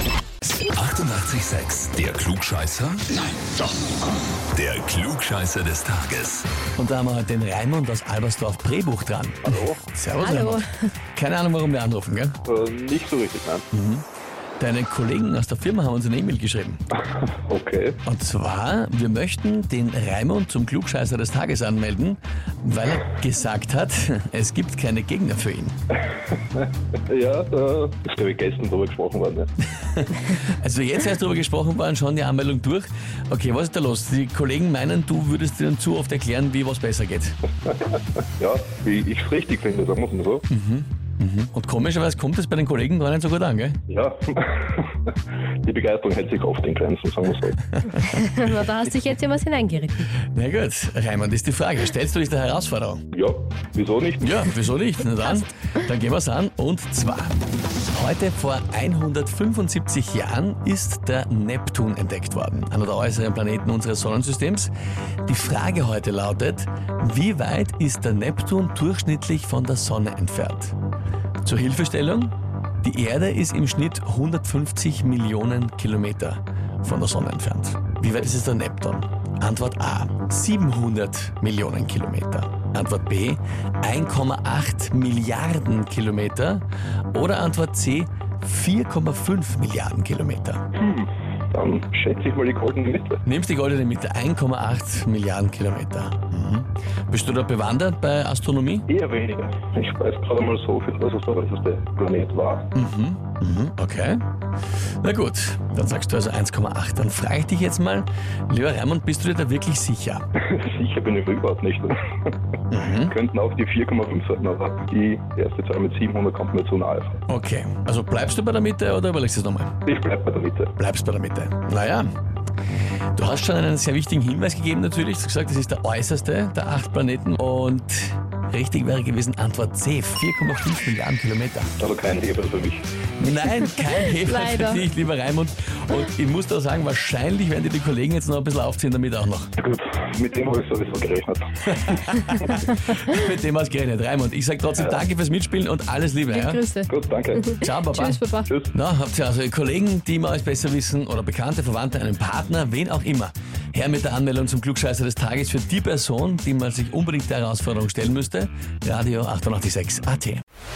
88,6. Der Klugscheißer? Nein, doch. Der Klugscheißer des Tages. Und da haben wir heute den Raimund aus Albersdorf-Prebuch dran. Hallo. Servus, Hallo. Raimund. Keine Ahnung, warum wir anrufen, gell? Äh, Nicht so richtig, nein. Deine Kollegen aus der Firma haben uns eine E-Mail geschrieben. Okay. Und zwar, wir möchten den Raimund zum Klugscheißer des Tages anmelden, weil er gesagt hat, es gibt keine Gegner für ihn. Ja, äh, ist glaube ich gestern drüber gesprochen worden. Ja. Also jetzt erst darüber gesprochen worden, schon die Anmeldung durch. Okay, was ist da los? Die Kollegen meinen, du würdest ihnen zu oft erklären, wie was besser geht. Ja, wie ich es richtig finde, sagen wir es mal so. Und komischerweise kommt es bei den Kollegen gar nicht so gut an, gell? Ja. Die Begeisterung hält sich oft in Grenzen, sagen wir es so. Na, da hast dich jetzt jemand hineingeritten. Na gut, Raimund, ist die Frage. Stellst du dich der Herausforderung? Ja, wieso nicht? Ja, wieso nicht? Na dann, dann gehen wir es an. Und zwar, heute vor 175 Jahren ist der Neptun entdeckt worden, einer der äußeren Planeten unseres Sonnensystems. Die Frage heute lautet, wie weit ist der Neptun durchschnittlich von der Sonne entfernt? Zur Hilfestellung, die Erde ist im Schnitt 150 Millionen Kilometer von der Sonne entfernt. Wie weit ist es der Neptun? Antwort A, 700 Millionen Kilometer. Antwort B, 1,8 Milliarden Kilometer. Oder Antwort C, 4,5 Milliarden Kilometer. Dann schätze ich mal die goldene Mitte. Nimmst die goldene Mitte, 1,8 Milliarden Kilometer. Mhm. Bist du da bewandert bei Astronomie? Eher weniger. Ich weiß gerade mal so viel, was es der äußerste Planet war. Mhm, mhm, okay. Na gut, dann sagst du also 1,8. Dann frage ich dich jetzt mal, lieber Raimund, bist du dir da wirklich sicher? Sicher bin ich überhaupt nicht. Könnten auch die 4,5 sein, aber die erste Zahl mit 700 kommt mir zu nahe. Okay, also bleibst du bei der Mitte oder überlegst du es nochmal? Ich bleibe bei der Mitte. Bleibst bei der Mitte. Naja, du hast schon einen sehr wichtigen Hinweis gegeben natürlich. Du hast gesagt, das ist der äußerste der acht Planeten und richtig wäre gewesen Antwort C, 4,5 Milliarden Kilometer. Also kein Hebel für mich. Nein, kein Hefer Leider. für dich, lieber Raimund. Und ich muss da sagen, wahrscheinlich werden dir die Kollegen jetzt noch ein bisschen aufziehen damit auch noch. Gut, mit dem habe ich sowieso gerechnet. Mit dem was gerechnet. Raimund, ich sage trotzdem danke fürs Mitspielen und alles Liebe. Ja? Grüße. Gut, danke. Ciao, Baba. Tschüss, Papa. Tschüss. Na, habt ihr also Kollegen, die immer alles besser wissen oder bekannte Verwandte, einen Partner, wen auch immer. Her mit der Anmeldung zum Klugscheißer des Tages für die Person, die man sich unbedingt der Herausforderung stellen müsste. Radio 886 AT.